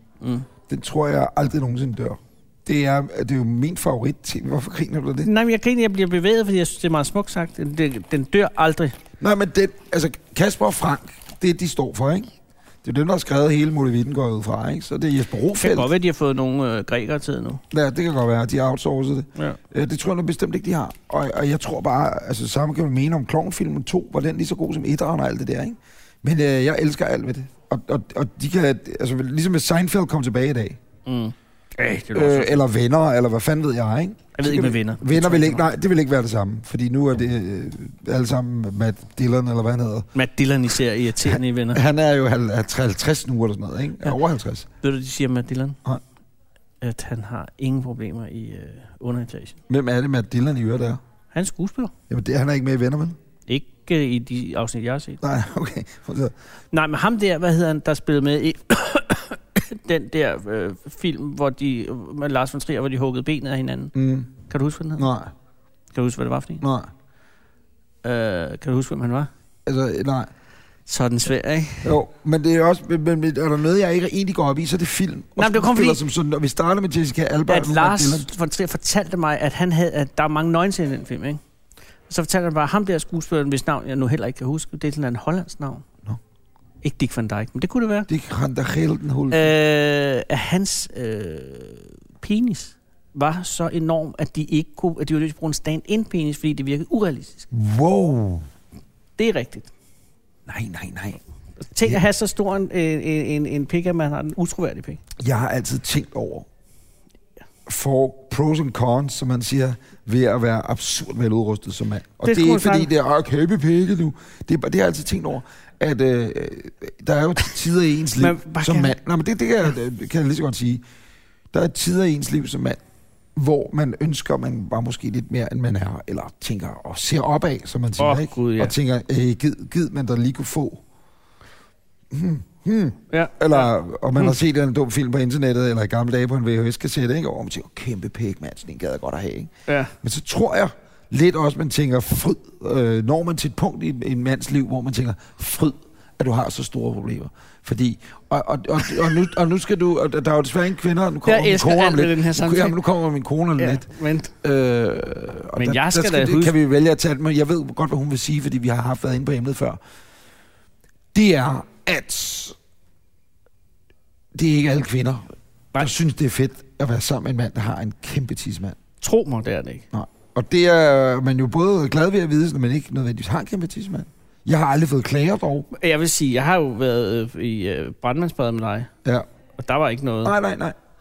Mm. den tror jeg aldrig nogensinde dør. Det er, det er jo min favorit TV. Hvorfor griner du af det? Nej, men jeg griner, jeg bliver bevæget, fordi jeg synes, det er meget smukt sagt. Den, den- den dør aldrig. Nej, men den, altså Kasper og Frank, det er de står for, ikke? Det er dem, der har skrevet hele Molevitten går jeg ud fra, ikke? Så det er Jesper Det kan Rofeldt. godt være, at de har fået nogle øh, grækere til nu. Ja, det kan godt være, de har outsourcet det. Ja. Øh, Det tror jeg nu bestemt ikke, de har. Og, og jeg tror bare, altså samme kan man mene om Klovnfilmen 2, var den lige så god som 1'eren og alt det der, ikke? Men øh, jeg elsker alt ved det. Og, og, og de kan, altså ligesom hvis Seinfeld kom tilbage i dag, Mm. Æh, det lyder øh, øh, eller venner, eller hvad fanden ved jeg, ikke? Jeg ved ikke med venner. Venner vil ikke, nej, det vil ikke være det samme, fordi nu er det øh, alle sammen Matt Dillon, eller hvad han hedder. Matt Dillon især irriterende i venner. Han er jo hal- er 50 nu eller sådan noget, ikke? Ja. Over 50. Ved du, de siger om Matt Dillon? Nej. At han har ingen problemer i øh, underetagen. Hvem er det, Matt Dillon i øvrigt er? Han er skuespiller. Jamen, det, han er ikke med i Venner, vel? Ikke øh, i de afsnit, jeg har set. Nej, okay. Så- Nej, men ham der, hvad hedder han, der spillede med i den der øh, film, hvor de, med Lars von Trier, hvor de huggede benet af hinanden. Mm, Kan du huske, hvad den hed? nej, Kan du huske, hvad det var for en? nej. Øh, kan du huske, hvem han var? Altså, nej. Så er den svær, ikke? Jo, men det er også, men, men, men er der noget, jeg ikke egentlig går op i, så er det film. Og Nej, men det var kun skuespillere fordi- Som sådan, når vi starter med Jessica Alba... At og Mark Dillon. Lars von Trier fortalte mig, at, han havde, at der er mange nøgenscener i den film, ikke? Så fortalte han bare, ham der skuespilleren, hvis navn jeg nu heller ikke kan huske, det er sådan en hollandsk navn. Nå. Ikke Dick van Dyke, men det kunne det være. Det kan der hele den hul. Øh, at hans øh, penis var så enorm, at de ikke kunne, at de var nødt til at bruge en stand-in penis, fordi det virkede urealistisk. Wow. Det er rigtigt. Nej, nej, nej. Tænk at have så stor en, en, en, en pik, at man har en utroværdig pik. Jeg har altid tænkt over for pros and cons, som man siger, ved at være absurd veludrustet som mand. Og Det det, det er skulle ikke fordi, jeg det er "Åh, kæmpe pikke nu. Det, er, bare- det har jeg altid tænkt over, at øh, der er jo tider i ens liv Man bare som kan- mand. Nej, men det, det kan, jeg, det kan jeg lige så godt sige. Der er tider i ens liv som mand, hvor man ønsker, man var måske lidt mere, end man er, eller tænker og ser opad, som man siger, Åh, ikke? Gud, ja. og tænker, øh, gid, gid man der lige kunne få Ja. Mm. eller om man har set en dum film på internettet, eller i gamle dage på en VHS-kassette, ikke? Og hvor man tænker, kæmpe pæk, mand, sådan en gad jeg godt at have, ikke? ja. Men så tror jeg lidt også, man tænker, fryd, øh, når man til et punkt i en mands liv, hvor man tænker, fryd, at du har så store problemer. Fordi, og, og, og, og, nu, og nu skal du, og der er jo desværre ingen kvinder, og nu kommer Jeg min elsker kone om alt ved lidt. den her nu, samtale. jamen, nu kommer min kone om ja. lidt. Vent. Øh, og Men jeg skal da det, huske- kan vi vælge at tage det med. Jeg ved godt, hvad hun vil sige, fordi vi har haft været inde på emnet før. Det er, at det er ikke alle kvinder, Nej. der synes, det er fedt at være sammen med en mand, der har en kæmpe tidsmand. Tro mig, det er det ikke. Nej. Og det er man jo både glad ved at vide, når man ikke nødvendigvis har en kæmpe tidsmand. Jeg har aldrig fået klager dog. Jeg vil sige, jeg har jo været øh, i øh, brandmandsbadet med dig, Ja. og der var ikke noget. Nej, nej, nej.